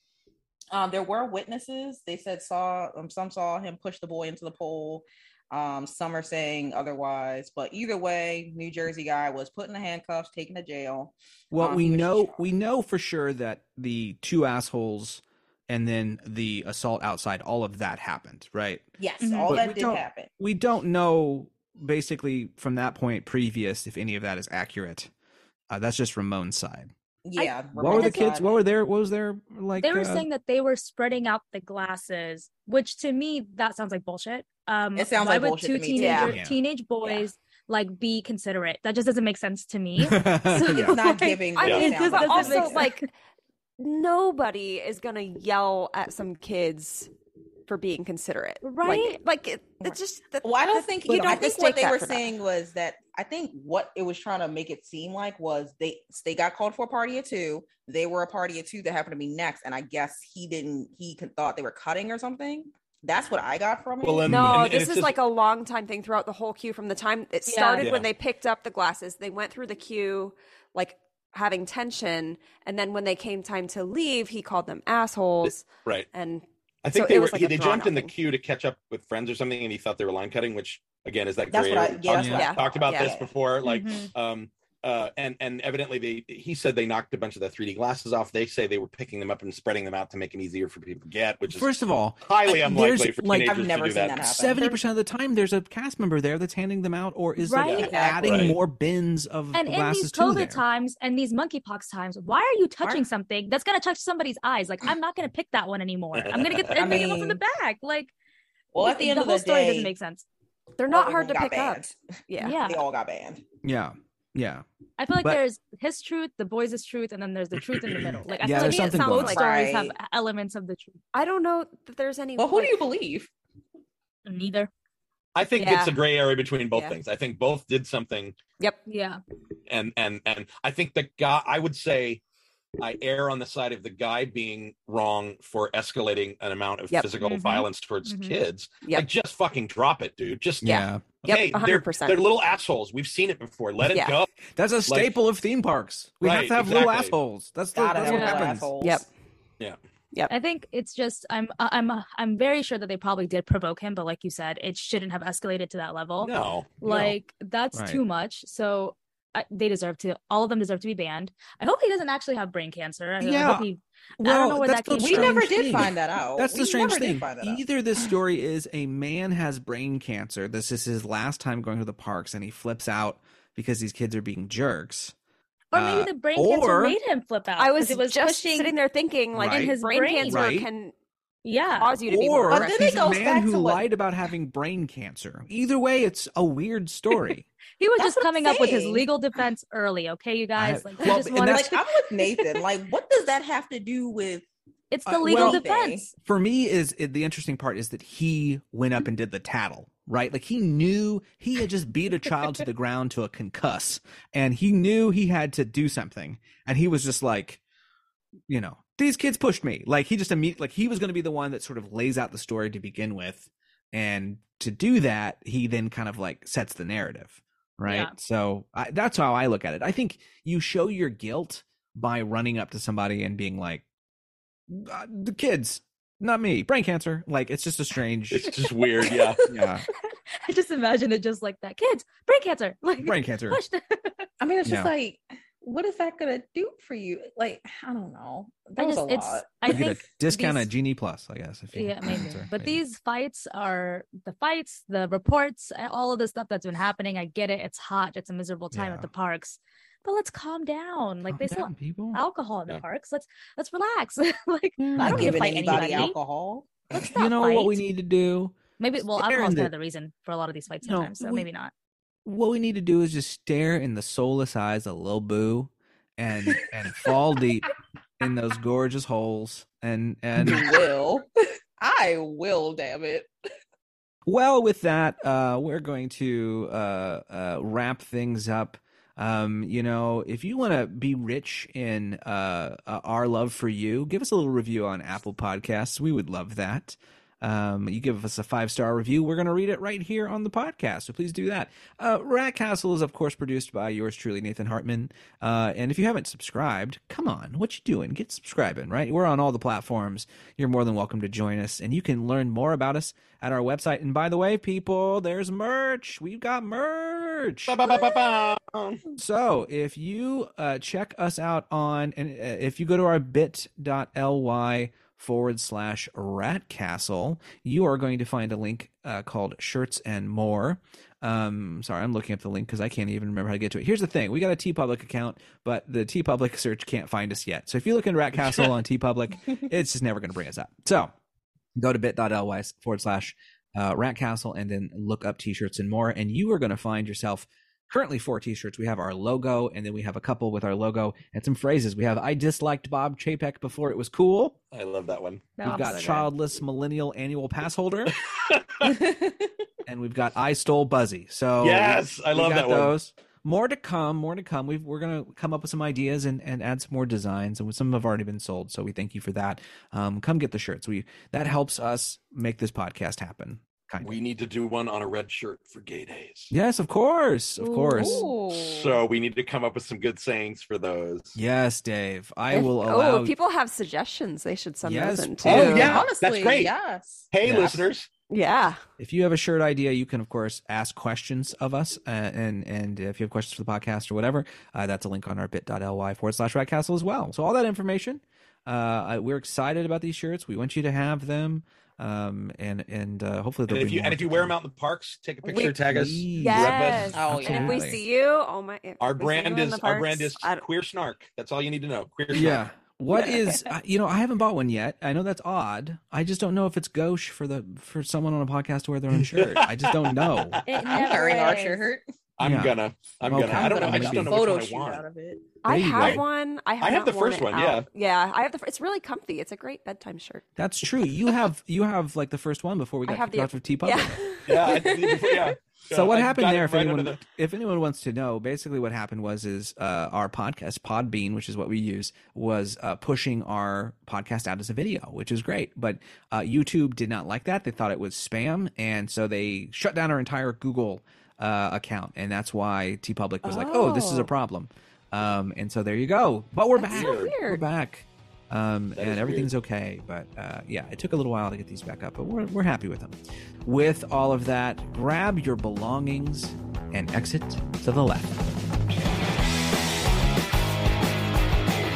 um, there were witnesses. They said saw um, some saw him push the boy into the pole. Um, some are saying otherwise, but either way, New Jersey guy was put in the handcuffs, taken to jail. Well, Um, we he was know shot. we know for sure that the two assholes and then the assault outside, all of that happened, right? Yes, Mhm. all But we that did don't- happen. We don't know basically from that point previous if any of that is accurate. Uh, that's just Ramon's side. Yeah. what were the Ramon's kids? side. What were their? What was their like? they were uh, saying that they were spreading out the glasses, which to me that sounds like bullshit. Um, It sounds why like would bullshit two to me, too. teenager, Yeah. teenage boys like be considerate? That just doesn't make sense to me. yeah. It's not giving. I what it mean, sounds but doesn't like. also like nobody is gonna yell at some kids for being considerate, Right? Like, like it, it's just that, Well, I don't that- think you you know, I don't think mistake what they that were for nothing. saying was that I think what it was trying to make it seem like was they they got called for a party of two. They were a party of two that happened to be next, and I guess he didn't. He con- thought they were cutting or something. That's what I got from it. Well, and- No, this it's is just- like a long time thing throughout the whole queue from the time it Yeah. started when Yeah. they picked up the glasses. They went through the queue like having tension, and then when they came time to leave, he called them assholes. right. And I think So they it were was like he- a they jumped in the drawn-out thing. queue to catch up with friends or something, and he thought they were line cutting, which again is that That's gray what I- area. We yeah, talked, that's what I- talked about this yeah. before, like Mhm. um uh and and evidently they he said they knocked a bunch of the 3D glasses off. They say they were picking them up and spreading them out to make them easier for people to get, which is First of all, highly I- unlikely there's, for like- teenagers I've never to do seen that that. happen. seventy percent of the time, there's a cast member there that's handing them out, or is Right. like Exactly. adding Right. more bins of and in glasses these to there. COVID times and these monkeypox times, why are you touching something that's gonna touch somebody's eyes? Like, I'm not gonna pick that one anymore. I'm gonna get the I infected one from the mean- back. Like, well, at the end of whole the story day, doesn't make sense. they're all not of hard to them got pick up. banned. Yeah. yeah. They all got banned. Yeah, yeah. I feel like But- there's his truth, the boys' truth, and then there's the truth in the middle. Like I Yeah, feel there's like something going both on. stories have Right. elements of the truth. I don't know that there's any. Well, who do like- you believe? Neither. I think Yeah. it's a gray area between both Yeah. things. I think both did something Yep. Yeah. and and and I think the guy I would say I err on the side of the guy being wrong for escalating an amount of Yep. physical Mhm. violence towards Mhm. kids. Yep. Like just fucking drop it, dude. Just yeah, Yep, okay, they're, 100%. they're little assholes. We've seen it before. Let it Yeah. go. That's a staple of theme parks. We have Right, to have little exactly. assholes. That's, the, Gotta that's what have little little happens. assholes. Yep. I think it's just I'm I'm I'm very sure that they probably did provoke him, but like you said, it shouldn't have escalated to that level. No, Like that's Right. too much. So I, they deserve to. All of them deserve to be banned. I hope he doesn't actually have brain cancer. I, I Yeah. hope he, Well, know where that's that the came We Strange strange never did thing. find that out. That's the We strange never did thing. find that out. Either this story is a man has brain cancer. This is his last time going to the parks, and he flips out because these kids are being jerks. or maybe Uh, the brain or- cancer made him flip out. I 'cause was, it was just pushing- sitting there thinking, like, Right. in his brain, brain. cancer Right. can Yeah. cause you to be more or But then aggressive. it he's a goes man back who to what- lied about having brain cancer. Either way, it's a weird story. He was That's just what I'm coming up with his saying. legal defense early, okay, you guys. I- Like, he well, just and wanted, that's- Like I'm with Nathan. Like, what does that have to do with? it's I- the legal well- defense. for me is it, the interesting part is that he went up and did the tattle right like he knew he had just beat a child to the ground to a concuss and he knew he had to do something and he was just like you know these kids pushed me like he just immediately like he was going to be the one that sort of lays out the story to begin with and to do that he then kind of like sets the narrative right Yeah. so I, that's how i look at it i think you show your guilt by running up to somebody and being like uh, the kids not me brain cancer like it's just a strange it's just weird. Yeah. yeah I just imagine it just like that. Kids, brain cancer. Like brain cancer pushed. I mean, it's just No. like, what is that gonna do for you? Like, I don't know. That I was just, a it's, lot. I you get a think discount these- at genie plus i guess if you yeah, brain maybe. cancer, But maybe. these fights are the fights, the reports, and all of the stuff that's been happening. I get it. It's hot. It's a miserable time Yeah. at the parks. But let's calm down. Like Calm they sell down, people alcohol in the Yeah. parks. Let's let's relax. like Yeah. I Not don't need to giving fight anybody anybody. alcohol. Let's not you know fight. what we need to do Maybe well, Stare in alcohol is kind the- of the reason for a lot of these fights No, sometimes. so we- maybe not. what we need to do is just stare in the soulless eyes of Lil Boo and and fall deep in those gorgeous holes and and You will. I will. Damn it. well with that uh we're going to uh uh wrap things up um you know if you want to be rich in uh uh, our love for you give us a little review on apple podcasts we would love that um, you give us a five star review, we're going to read it right here on the podcast. So please do that. Uh, Rat Castle is, of course, produced by yours truly, Nathan Hartman. Uh, and if you haven't subscribed, come on, what you doing? Get subscribing, right? We're on all the platforms. You're more than welcome to join us, and you can learn more about us at our website. And by the way, people, there's merch. We've got merch. Ba-ba-ba-ba-ba. So if you uh, check us out on, and uh, if you go to our bit.ly forward slash rat castle, you are going to find a link uh, called shirts and more. Um, sorry, I'm looking up the link because I can't even remember how to get to it. Here's the thing: we got a T Public account, but the T Public search can't find us yet. So if you look in Rat Castle on T Public, it's just never going to bring us up. So go to bit.ly forward slash uh, Rat Castle and then look up t-shirts and more, and you are going to find yourself currently four t-shirts we have our logo and then we have a couple with our logo and some phrases we have i disliked bob chapek before it was cool I love that one. We've got Opposite. childless millennial annual pass holder, and we've got I stole Buzzy. So Yes, I Oh, we love got that one. those. More to come, more to come. We've, we're going to come up with some ideas and, and add some more designs, and some have already been sold. So we thank you for that. Um, come get the shirts. We that helps us make this podcast happen. Kind of. We need to do one on a red shirt for gay days. Yes, of course, of course. Ooh. So we need to come up with some good sayings for those. Yes, Dave. I If- will allow. oh, if people have suggestions, they should send Yes, those in too. please. Oh, yeah, that's honestly, great. yes. Hey, Yeah. listeners. Yeah. If you have a shirt idea, you can of course ask questions of us, uh, and and if you have questions for the podcast or whatever, uh, that's a link on our bit.ly forward slash Ratcastle as well. So all that information, uh, I- we're excited about these shirts. We want you to have them, um, and and uh, hopefully And there'll if be you more and if to you wear come. them out in the parks, take a We- picture, tag us. Please. Yes. Oh, yeah. And if we Absolutely. see you, oh my! if Our we see you in brand is the our parks, brand is I don't- queer snark. That's all you need to know. Queer snark. yeah. What is I- you know? I haven't bought one yet. I know that's odd. I just don't know if it's gauche for the for someone on a podcast to wear their own shirt. I just don't know. It I'm never wearing our is. shirt. I'm Yeah. gonna. I'm Okay. gonna. I I'm don't know. gonna I just maybe- don't know photo which shoot one I out want. of it. I There you have go. one. I have, have the not worn first it one, out. Yeah, I have the. fir- It's really comfy. It's a great bedtime shirt. That's true. You have you have like the first one before we I got have kicked the- off of T Public. Yeah. Yeah. I, yeah. So what I happened got it there? If right under anyone, the- if anyone wants to know, basically what happened was is uh, our podcast Podbean, which is what we use, was uh, pushing our podcast out as a video, which is great. But uh, YouTube did not like that; they thought it was spam, and so they shut down our entire Google uh, account, and that's why T Public was like, "Oh, this is a Oh. problem," um, and so there you go. But we're That's back. so We're weird. back. Um, That is and everything's okay, but uh, yeah, it took a little while to get these back up, but we're, we're happy with them. With all of that, grab your belongings and exit to the left.